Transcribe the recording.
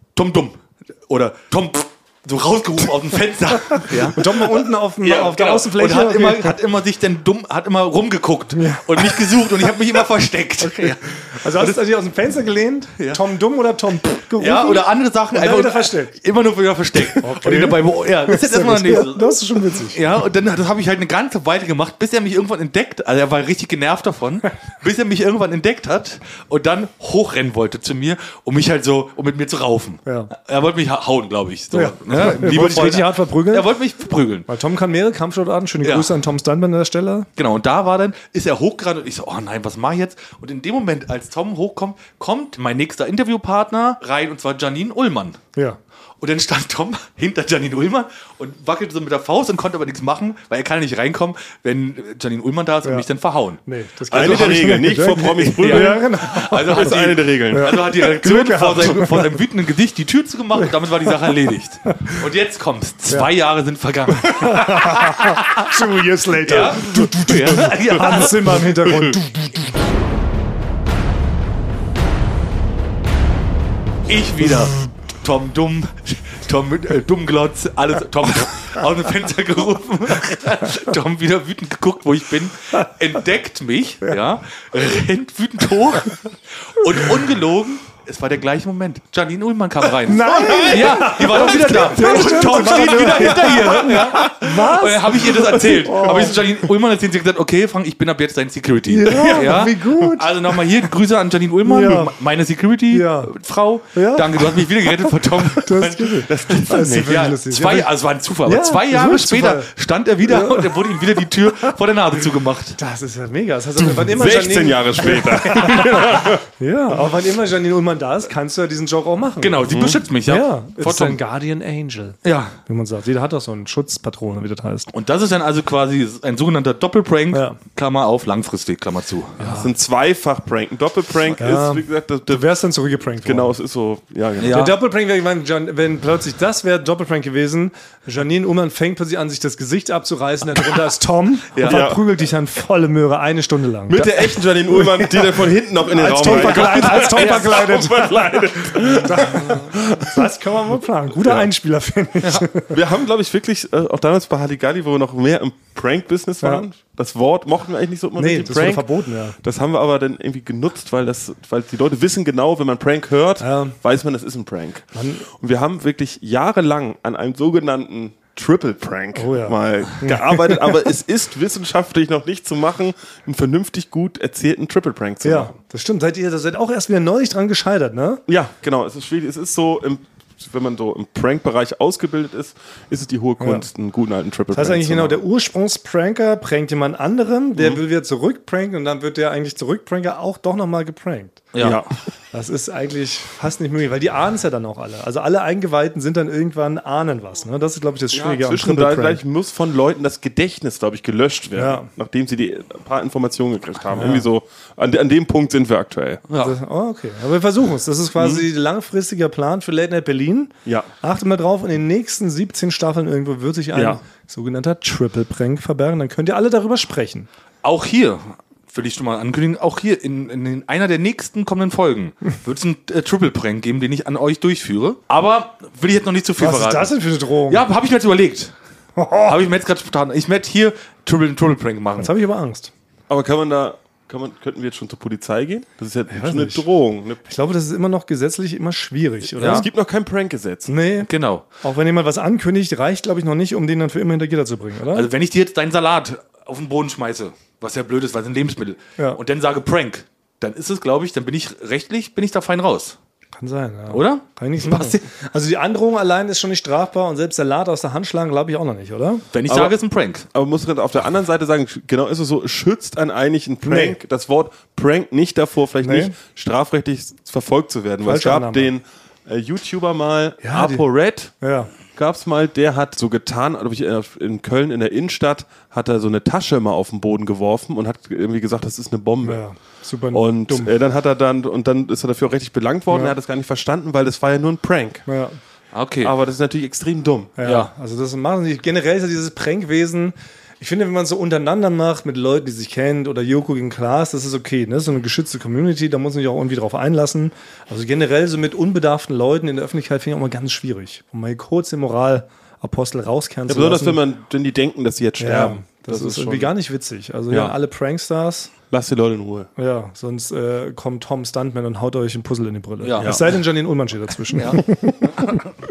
Tom Dumm oder Tom Pf- so rausgehoben aus dem Fenster. ja. Und doch mal unten auf, dem, auf der genau. Außenfläche. Und hat immer, hat immer sich dann dumm, hat immer rumgeguckt und mich gesucht und ich habe mich immer versteckt. Ja. also hast du dich aus dem Fenster gelehnt? Tom Dumm oder Tom Pff gerufen? Ja, oder andere Sachen. also Und dann wieder versteckt. Immer nur wieder versteckt. Und ich dabei, wo, ja, das ist jetzt erstmal das, das nächste. das ist schon witzig. Ja, und dann das habe ich halt eine ganze Weile gemacht, bis er mich irgendwann entdeckt. Also er war richtig genervt davon, bis er mich irgendwann entdeckt hat und dann hochrennen wollte zu mir, um mich halt so, um mit mir zu raufen. Ja. Er wollte mich ha- hauen, glaube ich. So. ne? Ja. Er wollte liebevoll. dich richtig hart verprügeln? Er wollte mich verprügeln. Weil Tom kann mehrere Kampfsportarten. Schöne Ja. Grüße an Tom Stuntman an der Stelle. Genau, und da war dann, ist er hochgerannt und ich so, oh nein, was mach ich jetzt? Und in dem Moment, als Tom hochkommt, kommt mein nächster Interviewpartner rein und zwar Janine Ullmann. Ja. Und dann stand Tom hinter Janine Ullmann und wackelte so mit der Faust und konnte aber nichts machen, weil er kann ja nicht reinkommen, wenn Janine Ullmann da ist und mich dann verhauen. Nee, das geht Eine nicht. der Regeln, nicht vor Promis prügeln. Ja, genau. Also Das ist hat eine der die, Regeln. also hat die Redaktion Glück gehabt. vor seinem, vor seinem wütenden Gesicht die Tür zugemacht und damit war die Sache erledigt. Und jetzt kommt's. Zwei Jahre sind vergangen. Two years later. Ja. Du, du, du, ja. ja. Hans Zimmer im Hintergrund. Du, Ich wieder. Tom Dumm, Tom äh, Dummglotz, alles Tom aus dem Fenster gerufen. Tom wieder wütend geguckt, wo ich bin, entdeckt mich, ja, rennt wütend hoch und ungelogen. Es war der gleiche Moment. Janine Ullmann kam rein. Nein! Ja, die war doch wieder da. Und Tom steht wieder hinter ihr. ne? Oh Ja. Was? Und dann habe Äh, ich ihr das erzählt. Oh. Habe ich zu Janine Ullmann erzählt. Sie hat gesagt, okay, Frank, ich bin ab jetzt dein Security. Ja, wie gut. Also nochmal hier, Grüße an Janine Ullmann, Ja. me- meine Security-Frau. Ja. Ja. Danke, du hast mich wieder gerettet von Tom. du hast gesehen. Das gibt's Ja, nicht. ja, zwei, also es war ein Zufall, Ja, aber zwei das Jahre ist wirklich später Zufall. stand er wieder und er wurde ihm wieder die Tür vor der Nase zugemacht. Das ist ja mega. Das heißt, also, wann immer 16 Janine, Jahre später. Ja, aber wann immer Janine Ullmann da ist, kannst du ja diesen Job auch machen. Genau, sie beschützt mich, ja. Mhm. Ja, vor ist Tom. ein Guardian Angel, Ja. wie man sagt. Jeder hat doch so einen Schutzpatronen, wie das heißt. Und das ist dann also quasi ein sogenannter Doppelprank, Ja. Klammer auf, langfristig, Klammer zu. Das sind Zweifach-Prank. Ein Doppelprank ist, wie gesagt, das, Du das, wärst dann zurückgeprankt worden. genau, es ist so. Ja, Der genau. Doppelprank wäre, wenn, Jan- wenn plötzlich das wäre Doppelprank gewesen. Janine Ullmann fängt plötzlich an, sich das Gesicht abzureißen. Darunter ist Tom und verprügelt dich dann volle Möhre eine Stunde lang. Mit der echten Janine Ullmann, die dann von hinten noch in den als Raum Tom reinkommt. verkleidet. Als Tom verkleidet. verkleidet. Das kann man wohl planen. Guter Einspieler, finde ich. Wir haben, glaube ich, wirklich, äh, auch damals bei Halligalli, wo wir noch mehr im Prank-Business waren, das Wort mochten wir eigentlich nicht so immer Nee, richtig, das wurde verboten, ja. Das haben wir aber dann irgendwie genutzt, weil, das, weil die Leute wissen genau, wenn man Prank hört, Ja. weiß man, das ist ein Prank. Und wir haben wirklich jahrelang an einem sogenannten Triple Prank Oh ja. mal gearbeitet, aber es ist wissenschaftlich noch nicht zu machen, einen vernünftig gut erzählten Triple Prank zu Ja, machen. das stimmt. Seid ihr seid auch erst wieder neulich dran gescheitert, ne? Ja, genau. Es ist schwierig. Es ist so, im, wenn man so im Prank-Bereich ausgebildet ist, ist es die hohe Kunst, einen guten alten Triple Das heißt Prank eigentlich zu genau, machen. der Ursprungspranker prankt jemand anderen, Mhm. der will wieder zurückpranken und dann wird der eigentlich Zurückpranker auch doch nochmal geprankt. Ja. Ja. Das ist eigentlich fast nicht möglich, weil die ahnen es ja dann auch alle. Also alle Eingeweihten sind dann irgendwann ahnen was. Ne? Das ist, glaube ich, das Schwierige am Zwischen Triple Prank. gleich muss von Leuten das Gedächtnis, glaube ich, gelöscht werden, Ja. nachdem sie die ein paar Informationen gekriegt haben. Irgendwie so, an, an dem Punkt sind wir aktuell. Das- Oh, okay, aber wir versuchen es. Das ist quasi langfristiger Plan für Late Night Berlin. Mhm. Ja. Achte mal drauf, in den nächsten 17 Staffeln irgendwo wird sich ein Ja. sogenannter Triple Prank verbergen. Dann könnt ihr alle darüber sprechen. Auch hier, will ich schon mal ankündigen, auch hier in, in den- einer der nächsten kommenden Folgen wird es einen äh, Triple-Prank geben, den ich an euch durchführe. Aber will ich jetzt noch nicht zu viel Was ist verraten. das denn für eine Drohung? Ja, habe ich mir jetzt überlegt. Habe ich mir jetzt gerade spontan. Ich werde hier Triple Triple Prank machen. Jetzt habe ich aber Angst. Aber kann man da, kann man, könnten wir jetzt schon zur Polizei gehen? Das ist ja schon eine nicht. Drohung. Eine, Ich glaube, das ist immer noch gesetzlich immer schwierig, oder? Es gibt noch kein Prankgesetz. Nee, Genau. auch wenn jemand was ankündigt, reicht, glaube ich, noch nicht, um den dann für immer hinter Gitter zu bringen, oder? Also wenn ich dir jetzt deinen Salat auf den Boden schmeiße, was ja blöd ist, weil es ein Lebensmittel, Ja. und dann sage Prank, dann ist es, glaube ich, dann bin ich rechtlich, bin ich da fein raus. Kann sein, ja. Oder? Kann ich nichts machen. Also die Androhung allein ist schon nicht strafbar und selbst Salat aus der Hand schlagen, glaube ich, auch noch nicht, oder? Wenn ich Aber- sage, es ist ein Prank. Aber muss man auf der anderen Seite sagen, sch- genau ist es so, schützt einen eigentlich ein Prank, Nee. das Wort Prank nicht davor, vielleicht Nee. nicht strafrechtlich verfolgt zu werden. Weil es Falsche gab Annahme. den äh, YouTuber mal, Ja, die- Apo Red, Ja. gab es mal, der hat so getan, glaub ich, äh, in Köln in der Innenstadt hat er so eine Tasche mal auf den Boden geworfen und hat irgendwie gesagt, das ist eine Bombe. Ja, super dumm. und äh, dann hat er dann und dann ist er dafür auch richtig belangt worden. Ja. Er hat das gar nicht verstanden, weil das war ja nur ein Prank. Ja. Ah, Okay. Aber das ist natürlich extrem dumm. Ja, Ja. also das machen sie. Generell ist ja dieses Prankwesen Ich finde, wenn man es so untereinander macht, mit Leuten, die sich kennt, oder Joko gegen Klaas, das ist okay. Ne? So eine geschützte Community, da muss man sich auch irgendwie drauf einlassen. Also generell so mit unbedarften Leuten in der Öffentlichkeit finde ich auch mal ganz schwierig. Um mal kurz den Moralapostel rauskehren Ja, zu besonders lassen. wenn, man, wenn die denken, dass sie jetzt ja, sterben. das, ist, irgendwie schon- gar nicht witzig. Also Ja. ja, alle Prankstars. Lass die Leute in Ruhe. Ja, sonst äh, kommt Tom Stuntman und haut euch ein Puzzle in die Brille. Ja. Es sei denn, Janine Ullmann steht dazwischen. Ja.